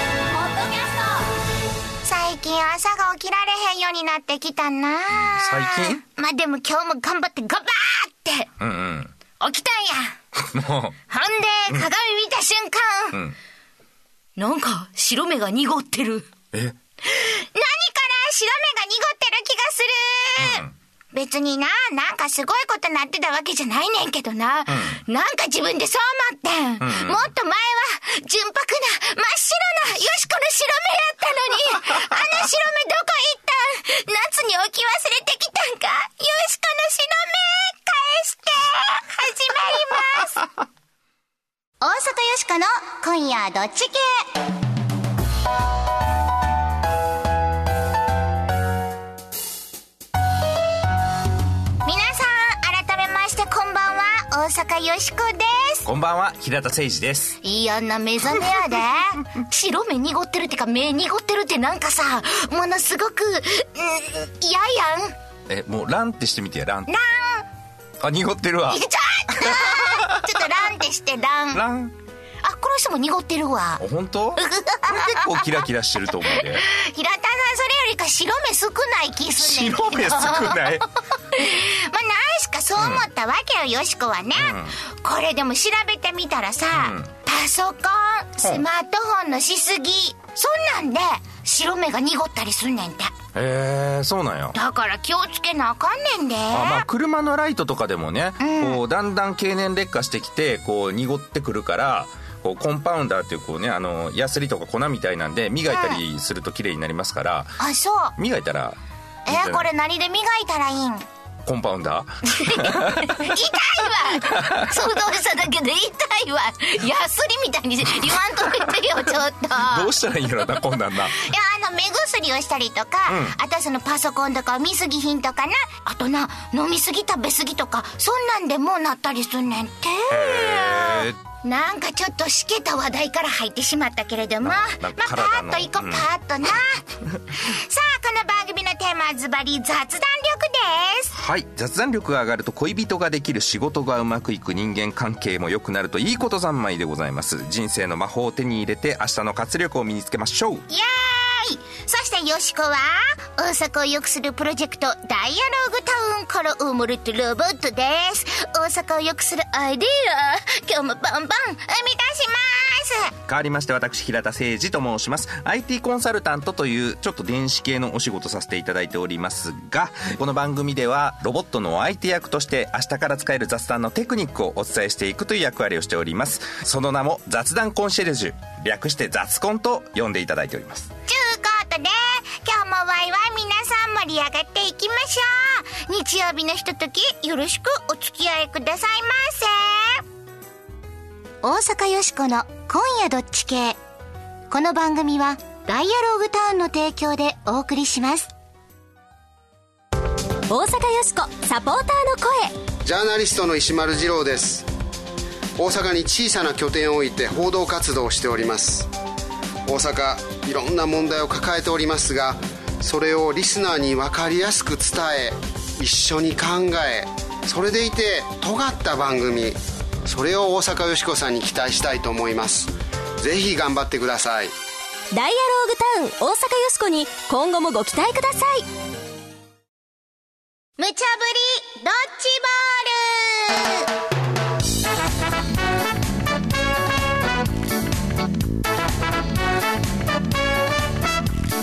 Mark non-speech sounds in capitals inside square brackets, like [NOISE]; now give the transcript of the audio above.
ないようになってきたな最近まあでも今日も頑張って頑張ってうんうん。起きたんや。もほんで、鏡見た瞬う、う間、ん。なんか白目が濁ってる。え何から白目が濁ってる気がする、別にな、なんかすごいことなってたわけじゃないねんけどな。なんか自分でそう思ってん。もっと前は、純白な、真っ白な、よしこの白目やったのに、あの白目どこ行ったん夏に置き忘れてきたんかよしこの白目返して始まります大阪よしこの今夜どっち系皆さん改めましてこんばんは大阪よしこですこんばんは、平田誠二です。いいあんな目覚めやで [LAUGHS] 白目濁ってるってか目濁ってるってなんかさものすごくうん嫌やんえ、もう、ランってしてみてや、ラン。ランあ、濁って [LAUGHS] るわえ。ちょっとちょっとランってしてランあラン。この人も濁ってる [LAUGHS] わあ本当結構キラキラしてると思 [LAUGHS] うで。平田さんそれよりか白目少ない気すんねんけど白目少 [LAUGHS] ないまあ何しかそう思ったわけよ、よしこはね、これでも調べてみたらさ、うんパソコンスマートフォンのしすぎそんなんで白目が濁ったりすんねんてえー、そうなんや。だから気をつけなあかんねんであまあ、車のライトとかでもね、こうだんだん経年劣化してきてこう濁ってくるからこうコンパウンダーっていうこうねあのヤスリとか粉みたいなんで磨いたりすると綺麗になりますから、あそう磨いたらえーこれ何で磨いたらい [LAUGHS] いんコンパウンダー痛いわ想像しただけで痛いわヤスリみたいに言わんといてよちょっとどうしたらいいんやろなこんなんないやあの目薬をしたりとか、あとはそのパソコンとか見すぎ品とかなあとな飲みすぎ食べすぎとかそんなんでもうなったりすんねんてへえなんかちょっとしけた話題から入ってしまったけれどもまなあパなんか体ーのッといこう、うんパーッ [LAUGHS] となさあこの番組のテーマはズバリ雑談力ですはい雑談力が上がると恋人ができる仕事がうまくいく人間関係も良くなるといいこと三昧でございます人生の魔法を手に入れて明日の活力を身につけましょうイエーイそしてよしこは大阪を良くするプロジェクトダイアローグタウンから生まれたロボットです大阪を良くするアイディア今日もバンバン生み出します変わりまして私平田誠二と申します IT コンサルタントというちょっと電子系のお仕事させていただいておりますがこの番組ではロボットのお相手役として明日から使える雑談のテクニックをお伝えしていくという役割をしておりますその名も雑談コンシェルジュ略して雑コンと呼んでいただいておりますちゅうことで今日もワイワイ皆さん盛り上がっていきましょう日曜日のひとときよろしくお付き合いくださいませ大阪よしこの「今夜どっち系」この番組は「ダイアログタウン」の提供でお送りします大阪よしこサポーターの声ジャーナリストの石丸次郎です大阪に小さな拠点を置いて報道活動をしております大阪いろんな問題を抱えておりますがそれをリスナーに分かりやすく伝え一緒に考えそれでいて尖った番組それを大阪よしこさんに期待したいと思いますぜひ頑張ってくださいダイアローグタウン大阪よしこに今後もご期待ください無茶ぶりドッジボール